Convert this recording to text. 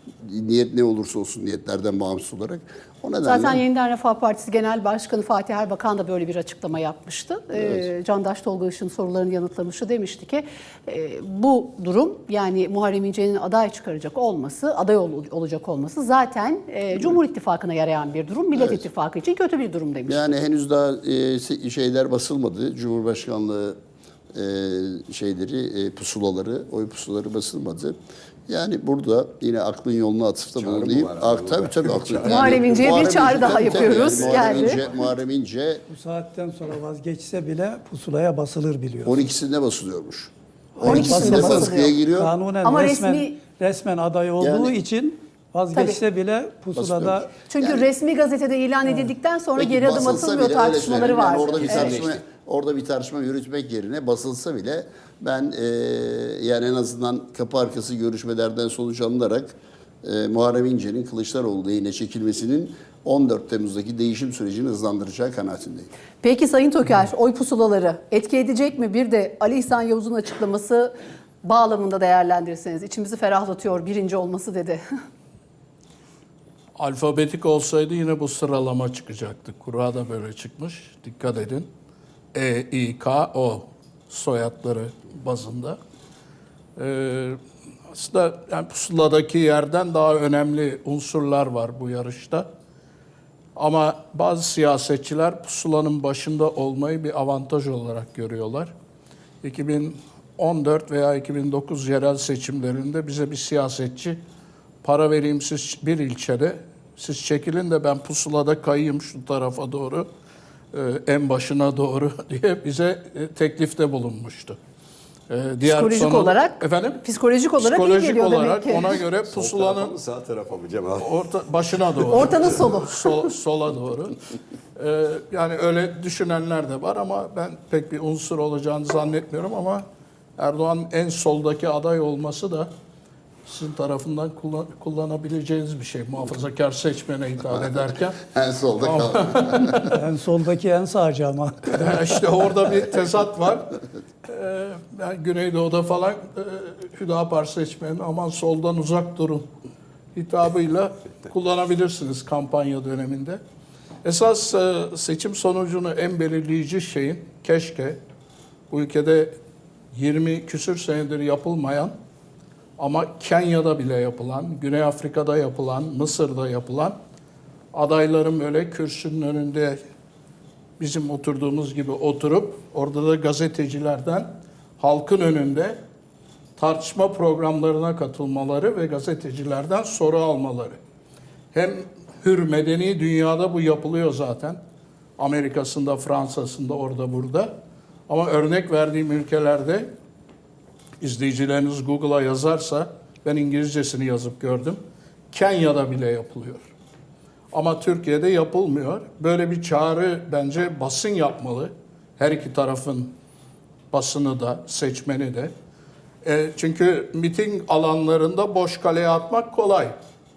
Niyet ne olursa olsun niyetlerden bağımsız olarak. O nedenle Zaten Yeniden Refah Partisi Genel Başkanı Fatih Erbakan da böyle bir açıklama yapmıştı. Ee, Candaş Tolga Işık'ın sorularını yanıtlamıştı. Demişti ki e, bu durum yani Muharrem İnce'nin aday çıkaracak olması, aday ol- olacak olması zaten e, Cumhur İttifakı'na yarayan bir durum. Millet İttifakı için kötü bir durum demiş. Yani henüz daha e, şeyler basılmadı. Cumhurbaşkanlığı e, şeyleri, e, pusulaları, oy pusulaları basılmadı. Yani burada yine aklın yoluna atıfta bulunayım. Ah, abi? tabii tabii. Aklın, Muharrem İnce'ye bir çağrı daha yapıyoruz. Muharrem Geldi. İnce, Muharrem İnce Bu saatten sonra vazgeçse bile pusulaya basılır biliyor. 12'sinde basılıyormuş. 12'sinde 12'sinde basılıyor. baskıya giriyor. Kanunen Ama resmen, resmi- resmen aday olduğu Yani- için vazgeçse bile pusulada Basılıyormuş. Çünkü Yani- resmi gazetede ilan edildikten sonra Peki geri adım atılmıyor tartışmaları var. Yani orada bir Evet. tartışma orada bir tartışma yürütmek yerine basılsa bile ben e, yani en azından kapı arkası görüşmelerden sonuç alınarak e, Muharrem İnce'nin Kılıçdaroğlu lehine çekilmesinin 14 Temmuz'daki değişim sürecini hızlandıracağı kanaatindeyim. Peki Sayın Toker, oy pusulaları etki edecek mi? Bir de Ali İhsan Yavuz'un açıklaması bağlamında değerlendirirseniz. içimizi ferahlatıyor, birinci olması dedi. Alfabetik olsaydı yine bu sıralama çıkacaktı. Kura da böyle çıkmış. Dikkat edin. E, İ, K, O soyadları bazında. Ee, aslında yani pusuladaki yerden daha önemli unsurlar var bu yarışta. Ama bazı siyasetçiler pusulanın başında olmayı bir avantaj olarak görüyorlar. 2014 veya 2009 yerel seçimlerinde bize bir siyasetçi para vereyim siz bir ilçede siz çekilin de ben pusulada kayayım şu tarafa doğru e, en başına doğru diye bize e, teklifte bulunmuştu. E, Diğer Psikolojik olarak- efendim psikolojik olarak iyi Psikolojik geliyor demek olarak ki. ona göre Sol tarafa pusulanın mı sağ tarafa mı Cemal? Orta, başına doğru. Ortanın solu. Sol, sola doğru. Ee, yani öyle düşünenler de var ama ben pek bir unsur olacağını zannetmiyorum ama Erdoğan en soldaki aday olması da sizin tarafından kullan- kullanabileceğiniz bir şey. Muhafazakar seçmene hitap ederken. En solda kaldı. en soldaki en sağcı ama. işte orada bir tezat var. Ee, yani Güneydoğu'da falan e, Hüdapar seçmeni aman soldan uzak durun hitabıyla kullanabilirsiniz kampanya döneminde. Esas e, seçim sonucunu en belirleyici şeyin keşke bu ülkede 20 küsür senedir yapılmayan ama Kenya'da bile yapılan, Güney Afrika'da yapılan, Mısır'da yapılan adayların böyle kürsünün önünde bizim oturduğumuz gibi oturup orada da gazetecilerden halkın önünde tartışma programlarına katılmaları ve gazetecilerden soru almaları. Hem hür medeni dünyada bu yapılıyor zaten. Amerika'sında, Fransa'sında, orada burada. Ama örnek verdiğim ülkelerde izleyicileriniz Google'a yazarsa ben İngilizcesini yazıp gördüm. Kenya'da bile yapılıyor. Ama Türkiye'de yapılmıyor. Böyle bir çağrı bence basın yapmalı. Her iki tarafın basını da, seçmeni de. E, çünkü miting alanlarında boş kaleye atmak kolay.